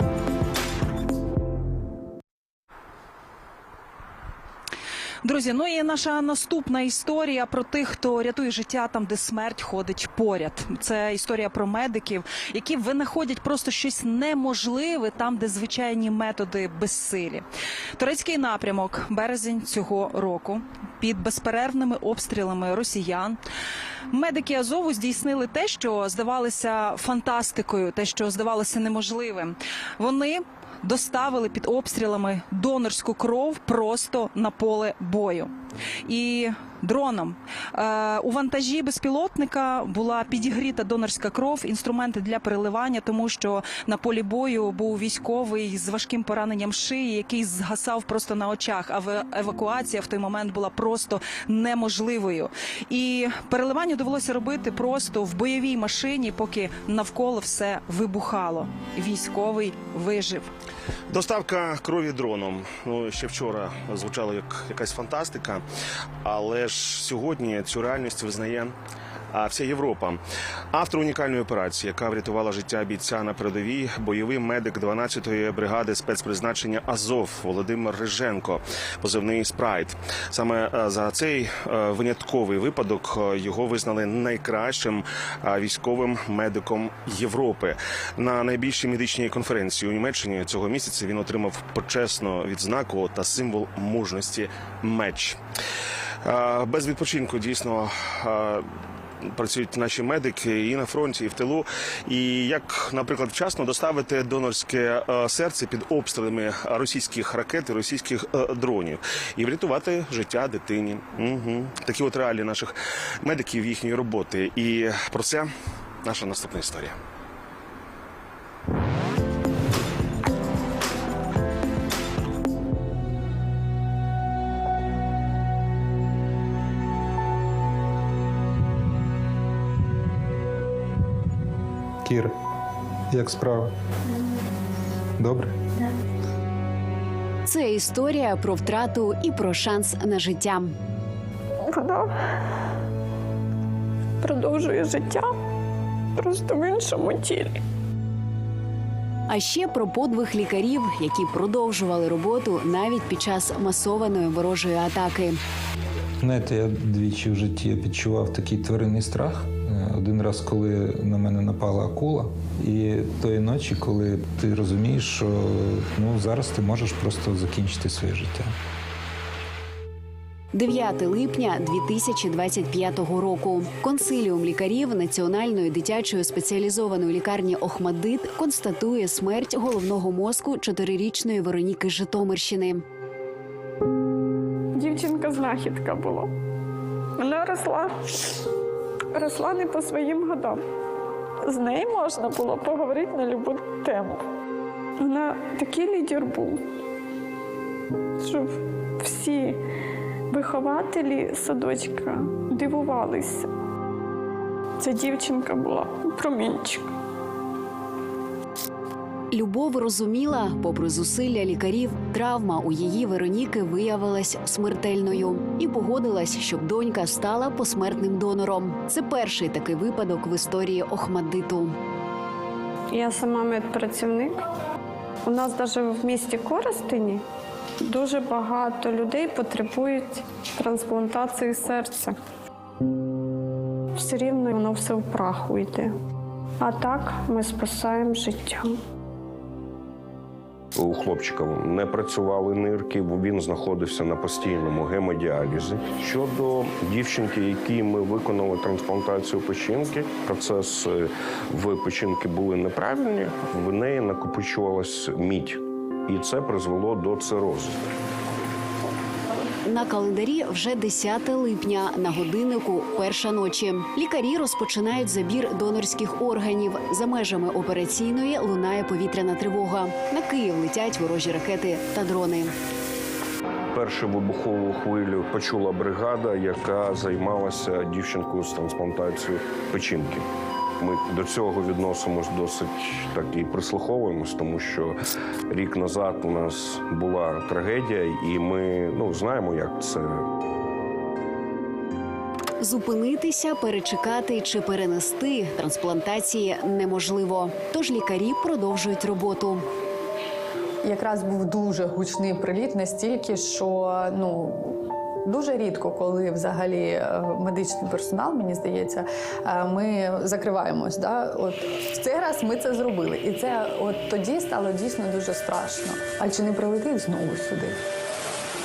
Друзі, ну і наша наступна історія про тих, хто рятує життя там, де смерть ходить поряд. Це історія про медиків, які винаходять просто щось неможливе там, де звичайні методи безсилі. Турецький напрямок, березень цього року, під безперервними обстрілами росіян. Медики Азову здійснили те, що здавалося фантастикою, те, що здавалося неможливим. Вони доставили під обстрілами донорську кров просто на поле бою. І дроном е, у вантажі безпілотника була підігріта донорська кров, інструменти для переливання, тому що на полі бою був військовий з важким пораненням шиї, який згасав просто на очах. А евакуація в той момент була просто неможливою. І переливання довелося робити просто в бойовій машині, поки навколо все вибухало. Військовий вижив. Доставка крові дроном. Ну ще вчора звучало як якась фантастика, але ж сьогодні цю реальність визнає. Вся Європа. Автор унікальної операції, яка врятувала життя бійця на передовій, бойовий медик 12-ї бригади спецпризначення Азов Володимир Риженко, позивний спрайт. Саме е, за цей е, винятковий випадок е, його визнали найкращим військовим медиком Європи. На найбільшій медичній конференції у Німеччині цього місяця він отримав почесну відзнаку та символ мужності меч. Без відпочинку дійсно. Працюють наші медики і на фронті, і в тилу. І як, наприклад, вчасно доставити донорське е, серце під обстрілами російських ракет і російських е, дронів і врятувати життя дитині. Угу. Такі от реалії наших медиків їхньої роботи. І про це наша наступна історія. Кір, як справа? Добре? Це історія про втрату і про шанс на життя. Вона продовжує життя просто в іншому тілі. А ще про подвиг лікарів, які продовжували роботу навіть під час масованої ворожої атаки. Знаєте, я двічі в житті відчував такий тваринний страх. Один раз, коли на мене напала акула, і тої ночі, коли ти розумієш, що ну зараз ти можеш просто закінчити своє життя. 9 липня 2025 року. Консиліум лікарів Національної дитячої спеціалізованої лікарні Охмадит констатує смерть головного мозку чотирирічної Вероніки з Житомирщини. Дівчинка знахідка була. Вона росла, росла не по своїм годам. З нею можна було поговорити на будь-яку тему. Вона такий лідер був, що всі вихователі садочка дивувалися. Ця дівчинка була промінчик. Любов розуміла, попри зусилля лікарів, травма у її Вероніки виявилась смертельною і погодилась, щоб донька стала посмертним донором. Це перший такий випадок в історії Охмаддиту. Я сама медпрацівник. У нас навіть в місті Коростені дуже багато людей потребують трансплантації серця. Все рівно воно все в праху йде. А так ми спасаємо життя. У хлопчика не працювали нирки, він знаходився на постійному гемодіалізі. Щодо дівчинки, якій ми виконали трансплантацію печінки, процес е, в печінки були неправильні, в неї накопичувалась мідь, і це призвело до цирозу. На календарі вже 10 липня на годиннику перша ночі. Лікарі розпочинають забір донорських органів. За межами операційної лунає повітряна тривога. На Київ летять ворожі ракети та дрони. Першу вибухову хвилю почула бригада, яка займалася дівчинкою з трансплантацією печінки. Ми до цього відносимось досить так і прислуховуємось, тому що рік назад у нас була трагедія, і ми ну знаємо, як це Зупинитися, перечекати чи перенести трансплантації неможливо. Тож лікарі продовжують роботу. Якраз був дуже гучний приліт настільки, що ну. Дуже рідко, коли взагалі е, медичний персонал, мені здається, е, ми закриваємось. Да? От в цей раз ми це зробили, і це от тоді стало дійсно дуже страшно. А чи не прилетить знову сюди?